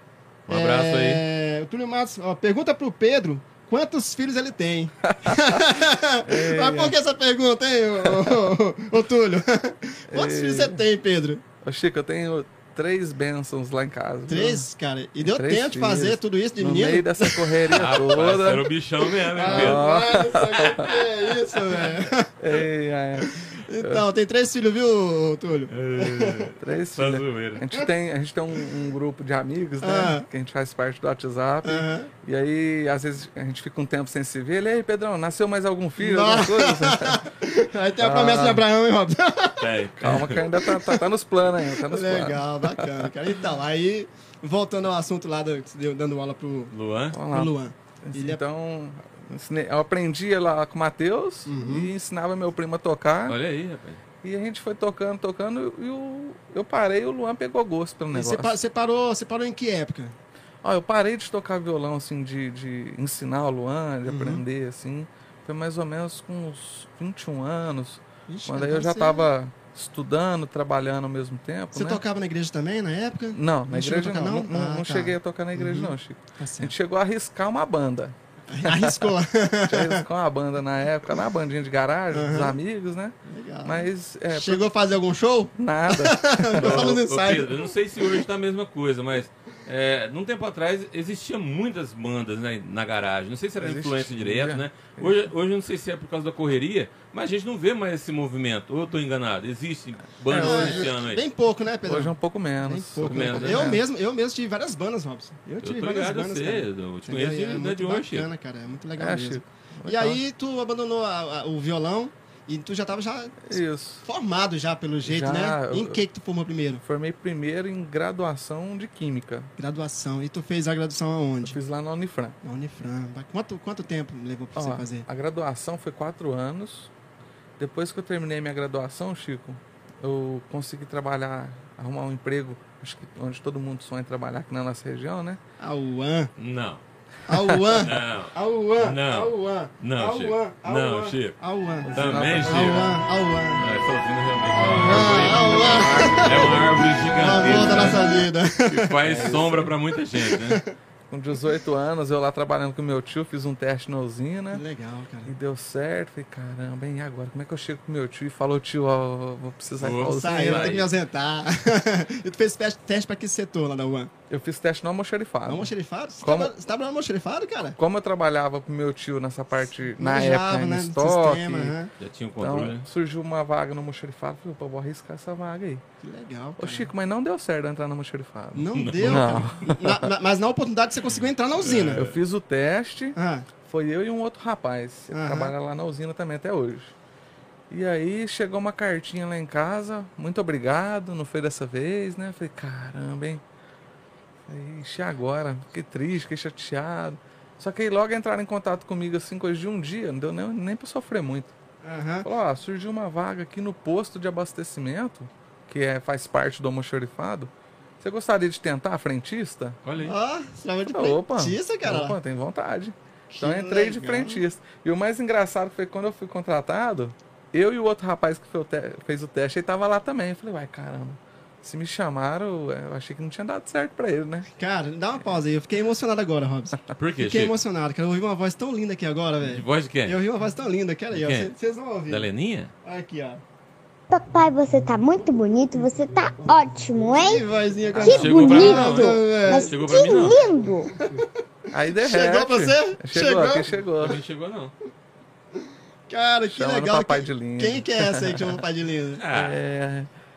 Um abraço aí. é, O Túlio Matos, ó, pergunta pro Pedro quantos filhos ele tem. Mas por que essa pergunta, hein, ô, ô, ô, ô, Túlio? Quantos Ei. filhos você tem, Pedro? Ô, Chico, eu tenho três bênçãos lá em casa. Três, cara. E deu Três tempo de filhos. fazer tudo isso de viu? No menino? meio dessa correria Ah, Rapaz, toda. era o bichão mesmo, hein, Pedro? Rapaz, o que é isso, velho? Ei, é. ai, Então, tem três filhos, viu, Túlio? Ah. três Só filhos. Tá zoeira. A gente tem, a gente tem um, um grupo de amigos, né? Ah. Que a gente faz parte do WhatsApp. Aham. E aí, às vezes, a gente fica um tempo sem se ver. Ele, aí, Pedrão, nasceu mais algum filho? Nossa. Alguma coisa? Aí tem a promessa de Abraão, hein, Robson? Tem. Calma, que ainda tá, tá, tá nos planos ainda, tá nos planos. Legal, bacana, cara. Então, aí, voltando ao assunto lá, do, que você deu- dando aula pro, Luan? Vamos lá. pro Luan. Ele é- Então, ensinei- eu aprendi lá com o Matheus Uhum. e ensinava meu primo a tocar. Olha aí, rapaz. E a gente foi tocando, tocando, e o, eu parei e o Luan pegou gosto pelo Você, um negócio. pa- você parou, você parou em que época? Ó, eu parei de tocar violão, assim, de, de ensinar o Luan, Uhum. de aprender, assim. Foi mais ou menos com uns 21 anos. Ixi, quando aí então eu já você- estava estudando, trabalhando ao mesmo tempo, Você né? tocava na igreja também, na época? Não, na Não chegou a igreja tocar, não. Não, não? não- Ah, não tá. cheguei a tocar na igreja, não, Chico. Tá A gente certo. chegou a arriscar uma banda. Arriscou. A gente arriscou uma banda na época, na bandinha de garagem, dos Uhum. amigos, né? Legal. Mas, é, Chegou a fazer algum show? nada. Ficou só Ô, nos ô, ensaios. Pedro, eu não sei se hoje tá a mesma coisa, mas é, num tempo atrás existia muitas bandas né, na garagem. Não sei se era Existia. influência é. direta, né? Hoje, hoje eu não sei se é por causa da correria, mas a gente não vê mais esse movimento. Ou eu tô enganado? Existe bandas Ah, esse ano aí. Bem pouco, né, Pedro? Hoje é um pouco menos. Pouco, né? menos, né? eu mesmo, eu mesmo tive várias bandas, Robson. Eu tive Eu tô várias ligado a tipo bandas. você, cara. eu te conheço Entendeu? E de, né, muito de hoje. bacana, cara. É muito legal É, mesmo. Chico. E aí tu abandonou a- a- o violão e tu já tava já Isso. formado já pelo jeito, Já, né? Em eu- que que tu formou primeiro? Formei primeiro em graduação de Química. Graduação. E tu fez a graduação Eu aonde? fiz lá na Unifran. Na Unifran. Quanto, quanto tempo levou pra Ó, você fazer? A graduação foi quatro anos. Depois que eu terminei minha graduação, Chico, eu consegui trabalhar, arrumar um emprego, acho que onde todo mundo sonha trabalhar aqui na nossa região, né? A UAN. Não, A UAN. não. A UAN. Não. A UAN. Não, a Chico. UAN. A Não, UAN. Chico. A UAN. Também, A Chico. UAN. A UAN. Ah, Essa usina realmente é A uma árvore- UAN. é uma árvore A UAN da gigantesca nossa vida. que faz sombra pra muita gente, né? Com 18 anos, eu lá trabalhando com meu tio, fiz um teste na usina. Legal, E cara. deu certo, falei, caramba, e agora? Como é que eu chego pro meu tio e falo, tio, ó, eu vou precisar Vou ir pra Saiu, usina? tem que me ausentar. e tu fez teste, teste pra que setor lá da UAN? Eu fiz teste no almoxerifado. No almoxerifado? Você Ah, Como? tava- Você tava no almoxerifado, cara? Como eu trabalhava com meu tio nessa parte, na Manjava, época, né, em no estoque, sistema, aham. Já tinha o Então, controle. né? surgiu uma vaga no moxerifado, falei, opa, vou arriscar essa vaga aí. Que legal, Ô, cara. Chico, mas não deu certo entrar no moxerifado. Não deu, Não. É, cara. Na- na- mas na oportunidade você conseguiu entrar na usina. Eu fiz o teste, Ah, foi eu e um outro rapaz. Ele Aham. trabalha lá na usina também até hoje. E aí chegou uma cartinha lá em casa, muito obrigado, não foi dessa vez, né? Falei, caramba, hein? Falei, Ixi, e agora, fiquei triste, fiquei chateado. Só que aí logo entraram em contato comigo, assim, coisa de um dia, não deu nem, nem pra sofrer muito. aham. Falou, ó, surgiu uma vaga aqui no posto de abastecimento, que é, faz parte do almoxorifado. Você gostaria de tentar, frentista? Olha aí. Ó, você tava de Falei, Opa, Tipo, frentista, cara. opa, tem vontade. Então eu entrei de legal. frentista. E o mais engraçado foi quando eu fui contratado, eu e o outro rapaz que foi o te- fez o teste, ele tava lá também. Eu falei, uai, caramba, se me chamaram, é, eu achei que não tinha dado certo pra ele, né? Cara, dá uma pausa aí. Eu fiquei emocionado agora, Robson. Por quê, Fiquei Tá, Chico? emocionado, cara. Eu ouvi uma voz tão linda aqui agora, De velho. voz de quem? Eu ouvi uma voz tão linda. Cara, aí, ó. Quem? cê- Vocês vão ouvir. Da Leninha? Aqui, ó. Papai, você tá muito bonito, você tá ótimo, hein? Que vozinha com Que Chegou pra mim, não, bonito! hein? É. Mas Chegou pra que mim, não. lindo! Aí derrete. Chegou pra você? É, Chegou, Chegou? aqui chegou. Pra mim chegou, não. Cara, que Chama no legal. papai Quem- de linda. Quem que é essa aí que chama o papai de linda? Ah, É,